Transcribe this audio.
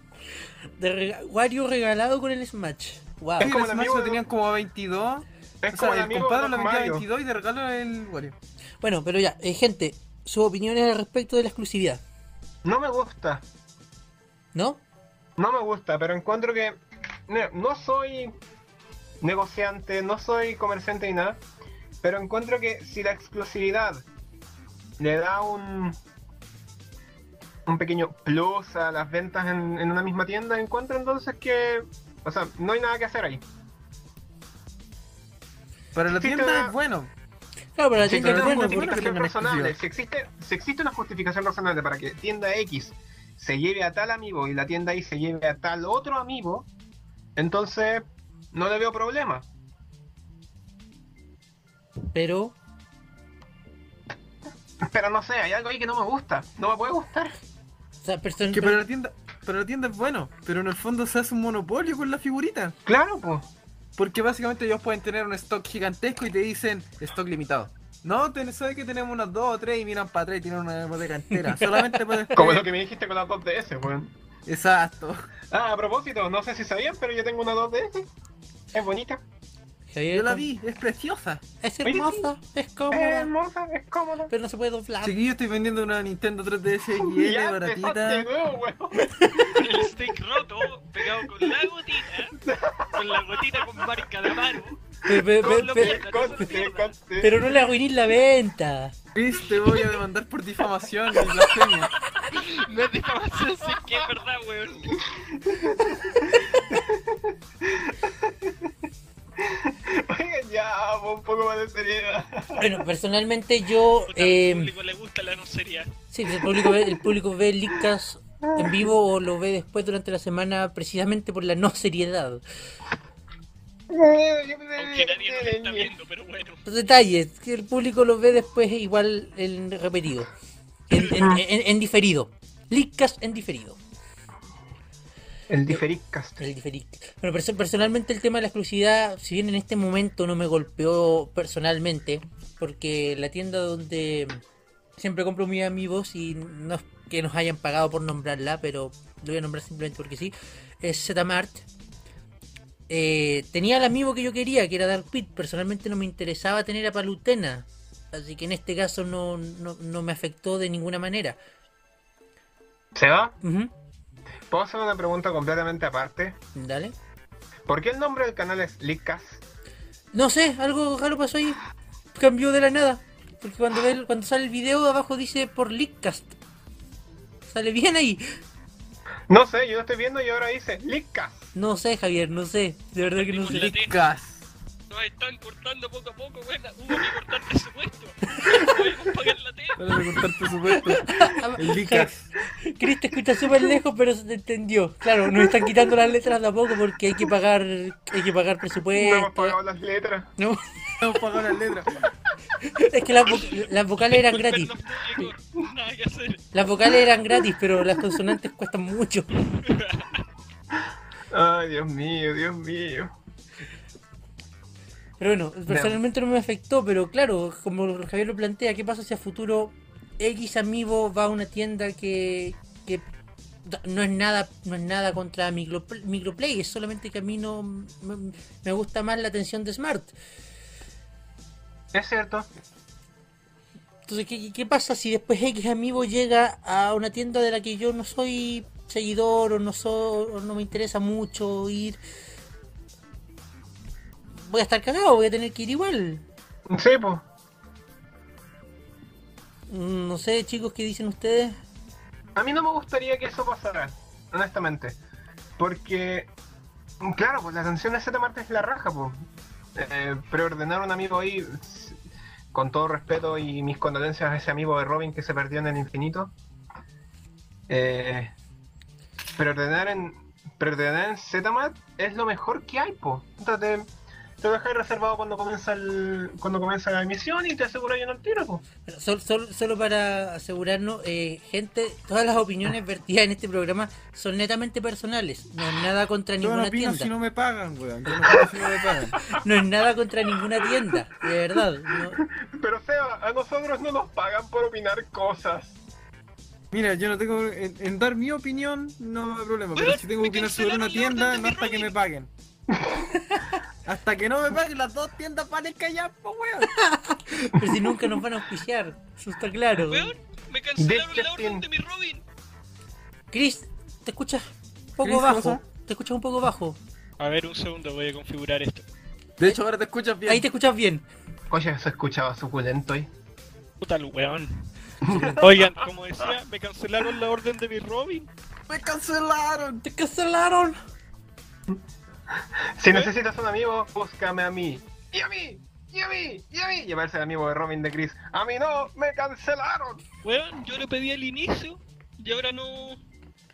De rega- Wario regalado con el Smash. Wow. Sí, como el el Smash amigo lo de- tenían como a 22. Es o sea, como el el amigo compadre de lo vendía a Mario. 22 y de regalo el Wario. Bueno, pero ya, eh, gente, sus opiniones al respecto de la exclusividad, No me gusta. ¿no? No me gusta, pero encuentro que mira, no soy negociante, no soy comerciante ni nada, pero encuentro que si la exclusividad le da un un pequeño plus a las ventas en, en una misma tienda, encuentro entonces que, o sea, no hay nada que hacer ahí. Para la Sí, tienda pero- es bueno. Claro, pero la Si tienda pero es existe no bueno una es muy porque bueno, tiene justificación una razonable, exclusiva. si existe, si existe una justificación razonable para que tienda X se lleve a tal amigo y la tienda Y se lleve a tal otro amigo, entonces no le veo problema. exclusiva. Pero, Pero no sé, hay algo ahí que no me gusta. No me puede gustar. o sea, person- Que para la tienda, para la tienda es bueno, pero en el fondo se hace un monopolio con la figurita. Claro, pues. Porque básicamente ellos pueden tener un stock gigantesco y te dicen stock limitado. No, ten- sabes que tenemos unas dos o tres y miran para atrás y tienen una bodega entera. Solamente pueden. Como lo que me dijiste con la 2DS, weón. Exacto. Ah, a propósito, no sé si sabían, pero yo tengo una 2DS. Es bonita, Javier, Yo la vi, es preciosa. Es Oye, sí. Eh, hermosa, es es cómoda, hermosa, es cómoda. pero no se puede doblar. Chiquillo, estoy vendiendo una Nintendo 3DS XL Y Ah. ya empezaste de baratita. nuevo, weón. El stick roto, pegado con la gotita, con la gotita con marca de Amaro. Pe- pe- No, pe- lo pe- pierdas. Conste, conste. pero no le arruinís la venta. Chris, te voy a demandar por difamación y blasfemia. No es difamación, sí que es verdad, weón. Oigan, ya, po, un poco más de seriedad. Bueno, personalmente yo... Puta, Al Eh, público le gusta la grosería. Sí, pues el público ve, el público ve Leadcast en vivo o lo ve después durante la semana precisamente por la no seriedad. Yo Aunque nadie pensé nos eh, está que- viendo, pero bueno. Los detalles, que el público lo ve después igual en repetido, en, en- en- en diferido. Leadcast en diferido. El diferidcast. El diferido. Bueno, perso- personalmente el tema de la exclusividad, si bien en este momento no me golpeó personalmente, porque la tienda donde siempre compro mis amigos y no es que nos hayan pagado por nombrarla, pero lo voy a nombrar simplemente porque sí, es Zmart. eh, tenía el amigo que yo quería, que era Dark Pit. Personalmente no me interesaba tener a Palutena. Así que en este caso no, no, no me afectó de ninguna manera. ¿Se va? Ujú, ¿Puedo hacer una pregunta completamente aparte? Dale. ¿Por qué el nombre del canal es Leakcast? No sé, algo raro pasó ahí. Cambió de la nada. Porque cuando, ve, el- cuando sale el video abajo dice por Leakcast. Sale bien ahí. No sé, yo lo estoy viendo y ahora dice Leakcast. No sé, Javier, no sé. De verdad que no sé. Licas. Nos están cortando poco a poco, weón. Hubo que cortar presupuesto. No podemos pagar la tele. Para recortar presupuesto. El Licas. Chris te escucha súper lejos, pero se te entendió. Claro, nos están quitando las letras de a poco porque hay que pagar, hay que pagar No pues, hemos presupuesto. pagado las letras. No, No pagó las letras. es que las, vo- las vocales eran gratis. Disculpen los públicos, Nada que hacer. Las vocales eran gratis, pero las consonantes cuestan mucho. Ay, Dios mío, Dios mío. Pero bueno, personalmente no me afectó, pero claro, como Javier lo plantea, ¿qué pasa si a futuro X amigo va a una tienda que, que da- no es nada no es nada contra micropl- Microplay, es solamente que a mí no me, me gusta más la atención de Smart? Es cierto. Entonces, ¿qué, qué- qué pasa si después X amigo llega a una tienda de la que yo no soy seguidor o no, soy, o no me interesa mucho ir? Voy a estar cagado, voy a tener que ir igual. Sí, pues. Mm, No sé, chicos, ¿qué dicen ustedes? A mí no me gustaría que eso pasara, honestamente. Porque, claro, pues la canción de Z Marte es la raja, pues. Eh, preordenar un amigo ahí, s- con todo respeto y mis condolencias a ese amigo de Robin que se perdió en el infinito. Eh, preordenar en, preordenar en ZMAT es lo mejor que hay, pues. Te, te lo dejas reservado cuando comienza, el, cuando comienza la emisión y te aseguras lleno el tiro, pues. Bueno, sol- sol- solo para asegurarnos, eh, gente, todas las opiniones Ah. vertidas en este programa son netamente personales. No es nada contra Yo no ninguna opino tienda. si no me pagan, weón. Yo no opino si no me pagan. No es nada contra ninguna tienda, de verdad. no- Pero, Seba, a nosotros no nos pagan por opinar cosas. Mira, yo no tengo. En, en dar mi opinión no hay problema, pero si tengo que opinar sobre una tienda, no hasta que me paguen. Hasta que no me paguen, las dos tiendas valen callar, po, weón. pero si nunca nos van a auspiciar, eso está claro. Weón, me cancelaron la Justin. orden de mi Robin. Chris, te escuchas un poco Chris, ¿qué bajo. pasa? Te escuchas un poco bajo. A ver, un segundo, voy a configurar esto. De hecho, ahora te escuchas bien. Ahí te escuchas bien. Oye, se escuchaba suculento ahí. Puta el weón. Oigan, como decía, me cancelaron la orden de mi Robin. ¡Me cancelaron! Te cancelaron. Si necesitas un amigo, búscame a mí. Y a mí, y a mí, y a mí. Y a verse el amigo de Robin de Chris. A mí no, me cancelaron. Weón, yo lo pedí al inicio y ahora no.